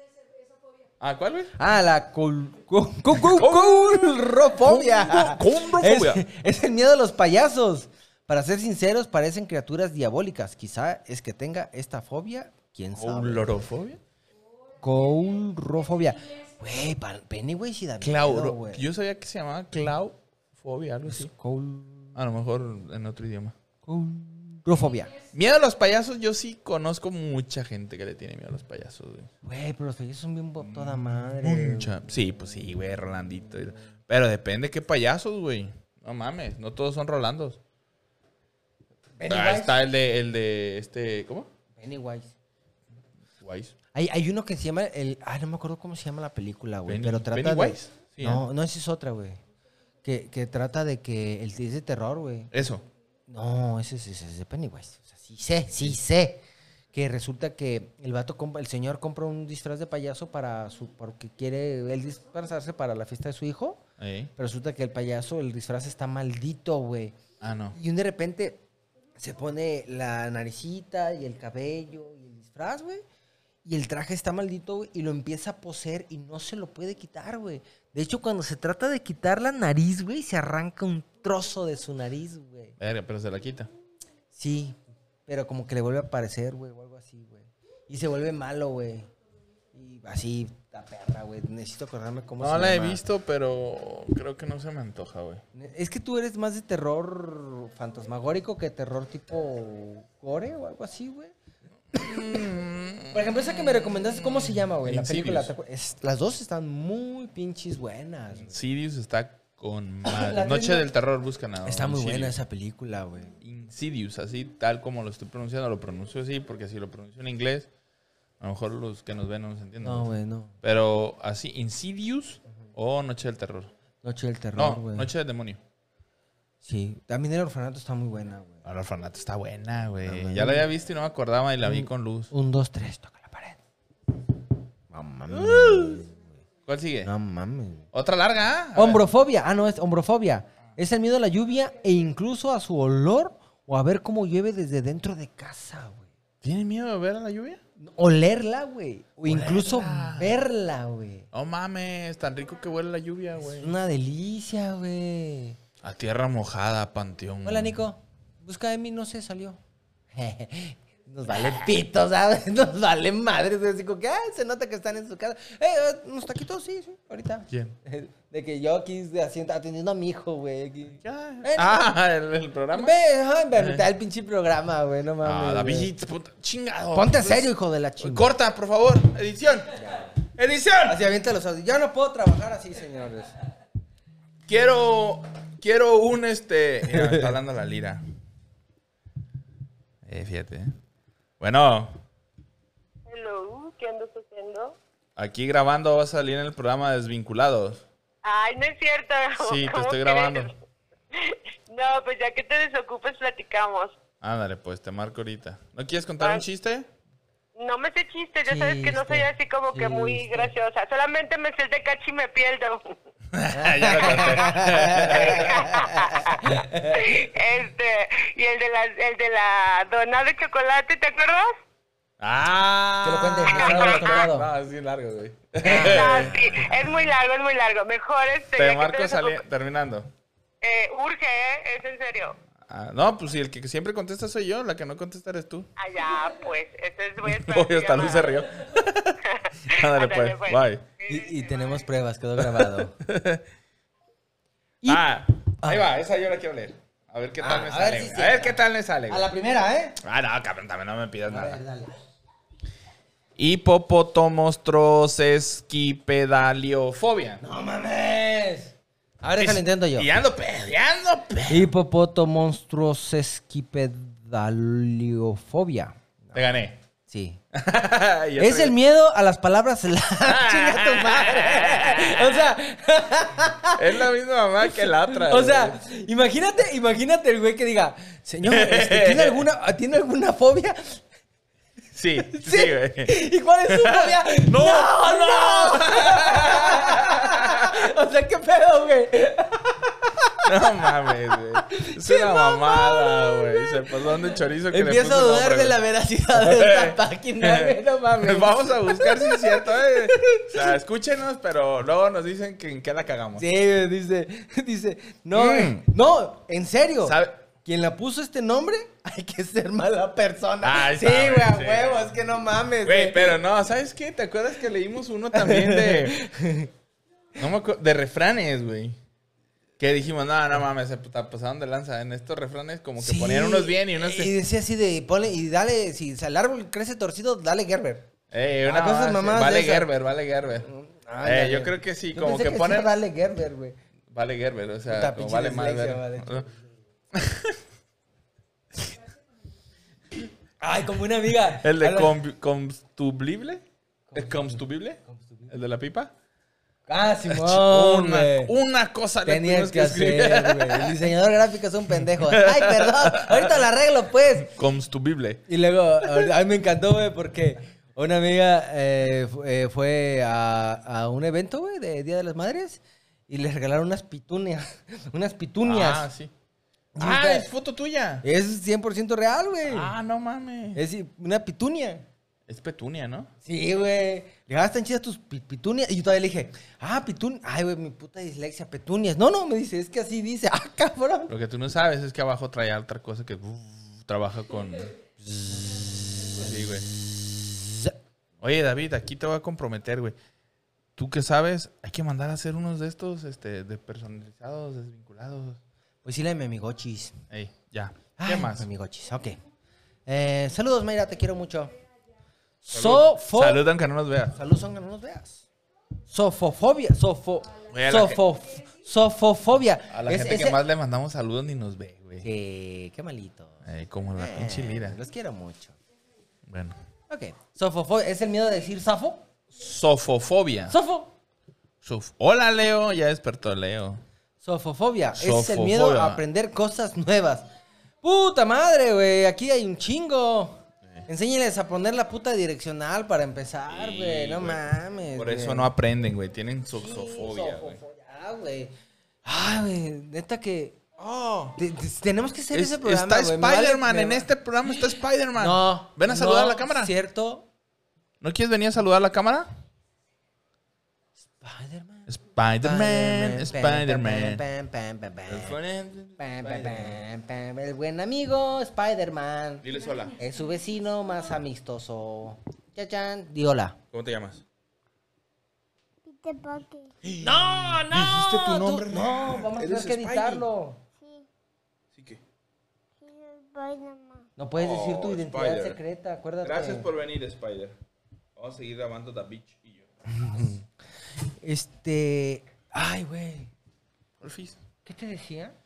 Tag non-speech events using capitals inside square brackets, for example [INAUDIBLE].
¿Ah, cuál, güey? Ah, la col, col, col- col- colrofobia. Col- colrofobia. Es, es el miedo a los payasos. Para ser sinceros, parecen criaturas diabólicas. Quizá es que tenga esta fobia, quién sabe. ¿Olorofobia? Colrofobia. Güey, pa- Pennywise y da miedo, Clauro. güey. Yo sabía que se llamaba claufobia, algo así. Col- A lo mejor en otro idioma. colrofobia. Miedo a los payasos, yo sí conozco mucha gente que le tiene miedo a los payasos, güey. Güey, pero los payasos son bien bo- toda madre. Mucha. Sí, pues sí, güey, Rolandito. y- Pero depende qué payasos, güey. No mames, no todos son Rolandos. Ah, Pennywise. está el de, el de este, ¿cómo? Pennywise. Wise. Hay, hay uno que se llama el. Ah, no me acuerdo cómo se llama la película, Ah, güey. Penny- Pero trata Pennywise, de. sí, ¿eh? no, no, esa es otra, güey. Que, que trata de que el es de terror, güey. Eso. No, ese es, ese es de Pennywise. O sea, sí sé, sí sé. Que resulta que el vato compra, el señor compra un disfraz de payaso para su, porque quiere él disfrazarse para la fiesta de su hijo. Ahí. Pero resulta que el payaso, el disfraz está maldito, güey. Ah, no. Y un de repente se pone la naricita y el cabello y el disfraz, güey. Y el traje está maldito, güey, y lo empieza a poseer y no se lo puede quitar, güey. De hecho, cuando se trata de quitar la nariz, güey, se arranca un trozo de su nariz, güey. Verga, pero se la quita. Sí, pero como que le vuelve a aparecer, güey, o algo así, güey. Y se vuelve malo, güey. Y así, la perra, güey. Necesito acordarme cómo se No la he llama. visto, pero creo que no se me antoja, güey. Es que tú eres más de terror fantasmagórico que terror tipo gore o algo así, güey. Por ejemplo, esa que me recomendaste, ¿cómo se llama, güey? La película. Mm. Insidious. ¿te acuer- es- las dos están muy pinches buenas. güey. Sirius está con madre. La Noche tengo- del Terror, buscan a Está muy Insidious. buena esa película, güey. Insidious, así tal como lo estoy pronunciando, lo pronuncio así, porque si lo pronuncio en inglés, a lo mejor los que nos ven no nos entienden. No, güey, no. Pero así, Insidious o Noche del Terror. Noche del No, terror, güey. Noche del Demonio. Sí, también el orfanato está muy buena, güey. Ahora orfanato está buena, Está güey. buena. Ya la había visto y no me acordaba y la vi con luz. Un, dos, tres, toca la pared. No mames. Uh. ¿Cuál sigue? No mames. güey. Otra larga. ¿ah? A ver. Hombrofobia. Ah, no, es hombrofobia. Es el miedo a la lluvia e incluso a su olor o a ver cómo llueve desde dentro de casa, güey. ¿Tiene miedo de ver a la lluvia? Olerla, güey. O incluso verla, güey. No mames, tan rico que huele la lluvia, Es güey. una delicia, güey. A tierra mojada, panteón. Hola, Nico. Busca de mí, no se salió. [LAUGHS] Nos vale pito, ¿sabes? [LAUGHS] Nos vale madre. Es como que, ah, se nota que están en su casa. Eh, eh, unos taquitos, sí, sí, ahorita. ¿Quién? [LAUGHS] De que yo aquí de asiento- atendiendo a mi hijo, güey. aquí. Eh, Ah, el, el programa. Ve, ajá, me aventé el pinche programa, güey, no mames. Ah, güey. David, puta, chingado. Ponte Pues, serio, hijo de la chingada. Corta, por favor. Edición. Edición. Así avienta los audios. Yo no puedo trabajar así, señores. Quiero. Quiero un este. Mira, me está hablando la lira. Eh, fíjate. eh. Bueno, Hello, ¿qué andas haciendo? aquí grabando va a salir en el programa Desvinculados. Ay, no es cierto. Sí, te [LAUGHS] ¿cómo estoy crees? grabando. No, pues ya que te desocupes, platicamos. Ándale, pues te marco ahorita. ¿No quieres contar un chiste? No me sé chistes, ya sabes que no soy Chiste, así como que muy chiste. graciosa. Solamente me sé el de cachi y [LAUGHS] me pierdo. ya lo este, y el de la, el de la dona de chocolate, ¿te [LAUGHS] acuerdas? Ah. Que lo cuentes, no, no, no, tocado. No, es bien largo, güey. No, sí, es muy largo, es muy largo. Mejor este. ya Te que marco sali- desocup- terminando. eh, Urge, ¿eh? Es en serio. Ah, no, pues si el que siempre contesta soy yo, la que no contesta eres tú. Allá, pues. Entonces [LAUGHS] voy a esperar. Obvio, tu hasta Luis se llamada. rió. Ándale, Ándale, pues. pues. Bye. Y, y tenemos pruebas, quedó grabado. Y- Ah, ahí va, esa yo la quiero leer. A ver qué tal Ah, me a sale. ver si güey. sí. a ver qué tal me sale. [LAUGHS] A güey. la primera, ¿eh? Ah, no, cabrón, también no me pidas A nada. ver, dale. Hipopotomostros esquipedaliofobia. ¡No mames! A ver, déjalo intento yo. Y ando pedo, y ando pedo. Hipopoto monstruos esquipedaliofobia. Te [LAUGHS] gané. Sí. Ya Es te- el miedo a las [LAUGHS] palabras [LAUGHS] la chinga tu madre. O sea, es la misma mamá que la otra. [LAUGHS] o güey. sea, imagínate, imagínate el güey que diga, señor, [LAUGHS] este, ¿tiene alguna, ¿tiene alguna fobia? Sí, sí, güey. ¿Y cuál es su fobia? [LAUGHS] ¡No! no. [LAUGHS] o sea, qué pedo, güey. No mames, güey. Es ¡Qué una mamada, güey. Se pasó de chorizo que le Empiezo a puso la dudar otra, de la güey. veracidad de [LAUGHS] esta página, güey. No mames. Eh. Vamos a buscar si es cierto, eh. O sea, escúchenos, pero luego nos dicen que en qué la cagamos. Sí, güey, dice, dice, no, Mm. eh, no, en serio. ¿Sabe? Quien la puso este nombre, [LAUGHS] hay que ser mala persona. Ah, ahí sí, está, güey, güey, a sí. huevo, es que no mames. Güey, pero no, ¿sabes qué? ¿Te acuerdas que leímos uno también de. [LAUGHS] No me acuerdo. De refranes, güey. Que dijimos, no, no mames, se puta- pasaron de lanza. En estos refranes, como que Sí, ponían unos bien y unos. Y decía así de, ponle, y dale, si el árbol crece torcido, dale Gerber. Ey, Ah, Eh, una cosas mamada, mamadas Vale de esas. Gerber, vale Gerber. Ándale. Eh, yo creo que sí, Yo como pensé que ponen- sí, dale Gerber, güey. Vale Gerber, o sea, Puta, como pinche vale más dislexia, verga. Ay, como una amiga. [LAUGHS] El de Habla- com- combustible. ¿El combustible? ¿El de la pipa? Ah, [LAUGHS] Simón, una, güey. una cosa le Tenías tuvimos que escribir. hacer, güey. El diseñador gráfico es un pendejo. Ay, perdón, ahorita lo arreglo, pues. Combustible. Y luego, a a mí me encantó, güey, porque una amiga eh, fu- eh, fue a, a un evento, güey, de Día de las Madres y les regalaron unas pitunias. [LAUGHS] Unas pitunias. Ah, sí. Y Ah, está- es foto tuya. Es 100% real, güey. Ah, no mames. Es una pitunia. Es Petunia, ¿no? Sí, güey. Le dije, "Ah, están chidas tus pi- pitunias. Y yo todavía le dije, ah, pitun. Ay, güey, mi puta dislexia, petunias. No, no, me dice, es que así dice. [LAUGHS] Ah, cabrón. Lo que tú no sabes es que abajo trae otra cosa que uf, trabaja con. Sí, güey. Oye, David, aquí te voy a comprometer, güey. Tú que sabes, hay que mandar a hacer unos de estos este, de personalizados, desvinculados. Pues sí, la de mi amigo Chis. Ey, ya. ¿Qué Ay, más? Amigo Chis, ok. Eh, saludos, Mayra, te quiero mucho. Salud. Sofo. Salud, aunque no nos veas. Salud, son que no nos veas. Sofofobia. Sofo. Güey, a la sofo sofofobia. A la Es- gente que ese- más le mandamos saludos ni nos ve, güey. Sí, Eh. qué malito. Ey, como la pinche lira. Los quiero mucho. Bueno. Ok. Sofofobia. ¿Es el miedo de decir safo? Sofofobia. Sofo. Sof- Hola, Leo. Ya despertó Leo. Sofofobia. Es el Sofofobia. miedo a aprender cosas nuevas. Puta madre, güey. Aquí hay un chingo. Enséñales a poner la puta direccional para empezar, Sí, güey. no güey. mames. Por eso Eh, güey. no aprenden, güey. Tienen sofofobia, güey. Sofofobia, güey. Ay, güey, neta que Oh. Te- te- tenemos que hacer Es- ese programa. está güey, me vale- Spider-Man, me en va- este programa está Spider-Man. No. Ven a no, saludar a la cámara. ¿Cierto? ¿No quieres venir a saludar a la cámara? Spider-Man. Spider-Man, Pam, Spider-Man. pam, pam, pam, pam, pam. Pam, pam, pam, pam. El buen amigo Spider-Man Dile sola. es su vecino más amistoso. Chachan, di hola. ¿Cómo te llamas? Peter Parker. No, no. Dijiste tu nombre. Ah, no, vamos a Eres tener que Spidey. editarlo. Sí, Sí que. sí, Spider-Man. No puedes decir tu Oh, identidad Spider. secreta, acuérdate. venir, Spider. Vamos a seguir grabando The Beach y yo. Este. Ay, güey. ¿Qué te decía?